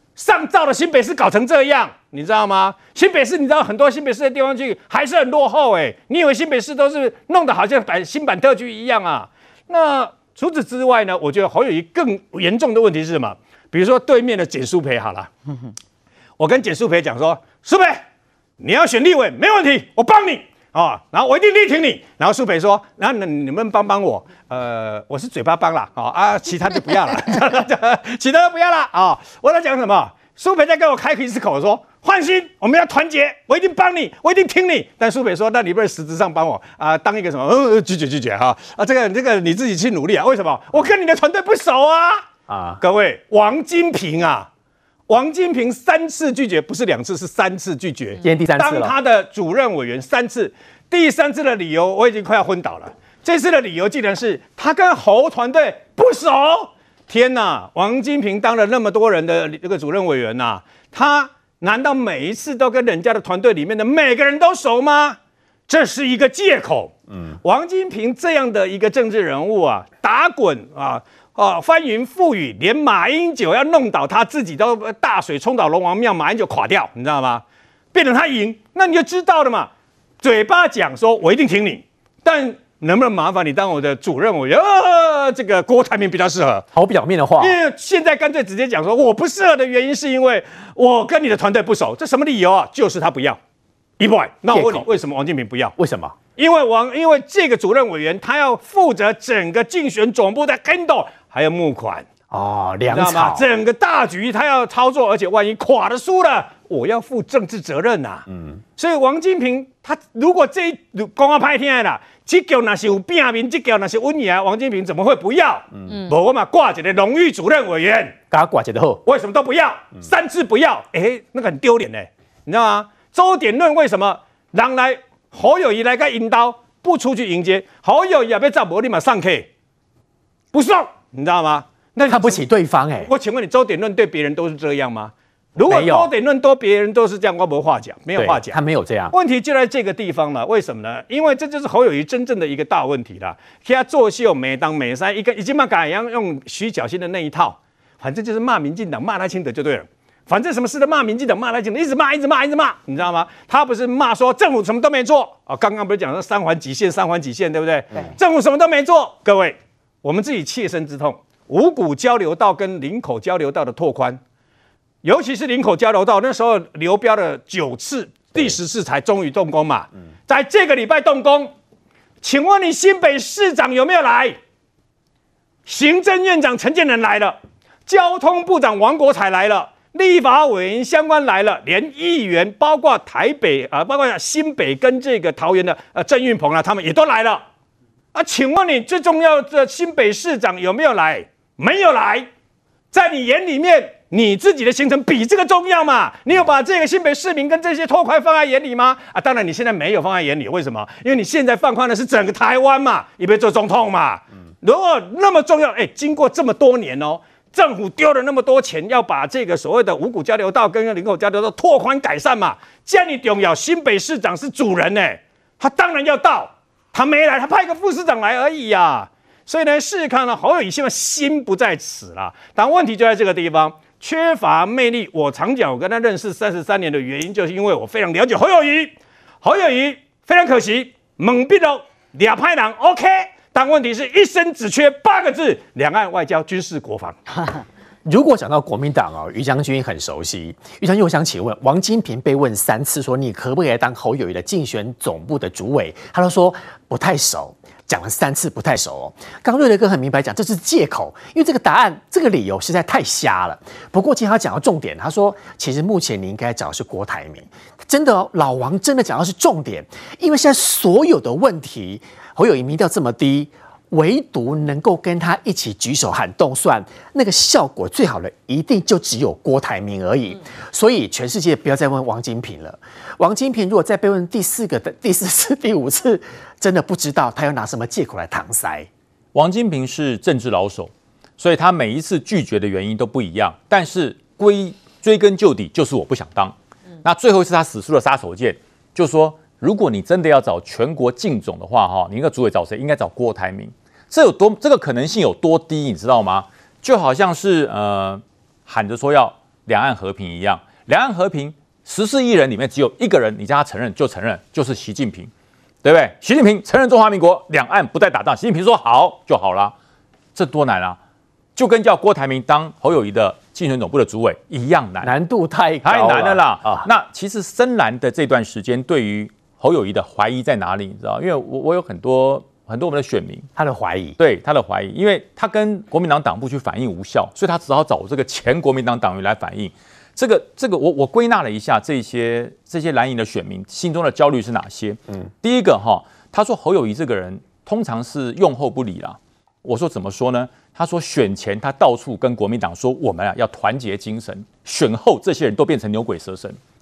上兆的新北市搞成这样，你知道吗？新北市你知道很多新北市的地方区还是很落后哎，你以为新北市都是弄得好像版新版特区一样啊？那除此之外呢？我觉得侯友宜更严重的问题是什么？比如说对面的简舒培，好了，我跟简舒培讲说，舒培，你要选立委没问题，我帮你啊、哦，然后我一定力挺你。然后舒培说，那那你们帮帮我，呃，我是嘴巴帮了，哦啊，其他就不要了，其他不要了啊、哦。我在讲什么？舒培在跟我开一次口说，放心，我们要团结，我一定帮你，我一定听你。但苏北说，那你不是实质上帮我啊、呃？当一个什么？呃，拒绝拒绝哈啊！这个这个你自己去努力啊？为什么？我跟你的团队不熟啊！啊，各位，王金平啊，王金平三次拒绝，不是两次，是三次拒绝。今天第三次了。当他的主任委员三次，第三次的理由我已经快要昏倒了。这次的理由竟然是他跟侯团队不熟。天哪，王金平当了那么多人的这个主任委员呐、啊，他。难道每一次都跟人家的团队里面的每个人都熟吗？这是一个借口。嗯，王金平这样的一个政治人物啊，打滚啊啊翻云覆雨，连马英九要弄倒他自己都大水冲倒龙王庙，马英九垮掉，你知道吗？变成他赢，那你就知道了嘛。嘴巴讲说我一定挺你，但。能不能麻烦你当我的主任委员？呃，这个郭台铭比较适合。好表面的话，因为现在干脆直接讲说我不适合的原因是因为我跟你的团队不熟，这什么理由啊？就是他不要。一 boy，那我问你，为什么王建平不要？为什么？因为王，因为这个主任委员他要负责整个竞选总部的 handle，还有募款哦，粮草，整个大局他要操作，而且万一垮了输了，我要负政治责任呐、啊。嗯，所以王金平他如果这一公安拍天了。这个那是有变名，这个那是温雅，王金平怎么会不要？嗯，我嘛挂着的荣誉主任委员，给他挂着的后，为什么都不要？嗯、三次不要，哎，那个很丢脸呢，你知道吗？周点论为什么让来侯友谊来个引刀，不出去迎接侯友谊也被赵伯立马上 K，不送，你知道吗？那看不起对方哎。我请问你，周点论对别人都是这样吗？如果多点论多，别人都是这样，我没话讲，没有话讲。他没有这样。问题就在这个地方了，为什么呢？因为这就是侯友谊真正的一个大问题了。他作秀，没当没三，一个已经把改样用徐小新的那一套，反正就是骂民进党，骂赖清德就对了。反正什么事都骂民进党，骂赖清德，一直骂，一直骂，一直骂，你知道吗？他不是骂说政府什么都没做啊？刚刚不是讲说三环几线，三环几线，对不对？对。政府什么都没做，各位，我们自己切身之痛，五股交流道跟林口交流道的拓宽。尤其是林口交流道，那时候流标了九次，第十次才终于动工嘛。嗯在这个礼拜动工，请问你新北市长有没有来？行政院长陈建仁来了，交通部长王国才来了，立法委员相关来了，连议员包括台北啊、呃，包括新北跟这个桃园的呃郑运鹏啊，他们也都来了。啊，请问你最重要的新北市长有没有来？没有来，在你眼里面。你自己的行程比这个重要嘛？你有把这个新北市民跟这些拓宽放在眼里吗？啊，当然你现在没有放在眼里，为什么？因为你现在放宽的是整个台湾嘛，你别做总统嘛。如果那么重要，哎，经过这么多年哦，政府丢了那么多钱，要把这个所谓的五股交流道跟林口交流道拓宽改善嘛，既然你重要，新北市长是主人呢，他当然要到，他没来，他派个副市长来而已呀、啊。所以呢，试看了侯友宜，希望心不在此了，但问题就在这个地方。缺乏魅力，我常讲，我跟他认识三十三年的原因，就是因为我非常了解侯友宜。侯友宜非常可惜，懵逼了，两派党 OK，但问题是一生只缺八个字：两岸外交、军事、国防。如果讲到国民党哦，于将军很熟悉。于将军，我想请问，王金平被问三次说，你可不可以来当侯友宜的竞选总部的主委？他都说不太熟。讲了三次不太熟哦。刚瑞德哥很明白讲，这是借口，因为这个答案、这个理由实在太瞎了。不过今天他讲到重点，他说其实目前你应该找的是郭台铭。真的哦，老王真的讲到是重点，因为现在所有的问题，侯友谊民调这么低。唯独能够跟他一起举手喊动算，那个效果最好的一定就只有郭台铭而已。所以全世界不要再问王金平了。王金平如果再被问第四个 的第四次、第五次，真的不知道他要拿什么借口来搪塞。王金平是政治老手，所以他每一次拒绝的原因都不一样。但是归追根究底，就是我不想当。那最后一次他使出了杀手锏，就说。如果你真的要找全国竞总的话，哈，你那个主委找谁？应该找郭台铭。这有多这个可能性有多低，你知道吗？就好像是呃喊着说要两岸和平一样，两岸和平十四亿人里面只有一个人，你叫他承认就承认，就是习近平，对不对？习近平承认中华民国两岸不再打仗，习近平说好就好了，这多难啊！就跟叫郭台铭当侯友宜的竞选总部的主委一样难，难度太高太难了啦啊！那其实深蓝的这段时间对于侯友谊的怀疑在哪里？你知道？因为我我有很多很多我们的选民，他的怀疑，对他的怀疑，因为他跟国民党党部去反映无效，所以他只好找这个前国民党党员来反映。这个这个我我归纳了一下这些这些蓝营的选民心中的焦虑是哪些？嗯，第一个哈，他说侯友宜这个人通常是用后不理啦。我说怎么说呢？他说选前他到处跟国民党说我们啊要团结精神，选后这些人都变成牛鬼蛇神，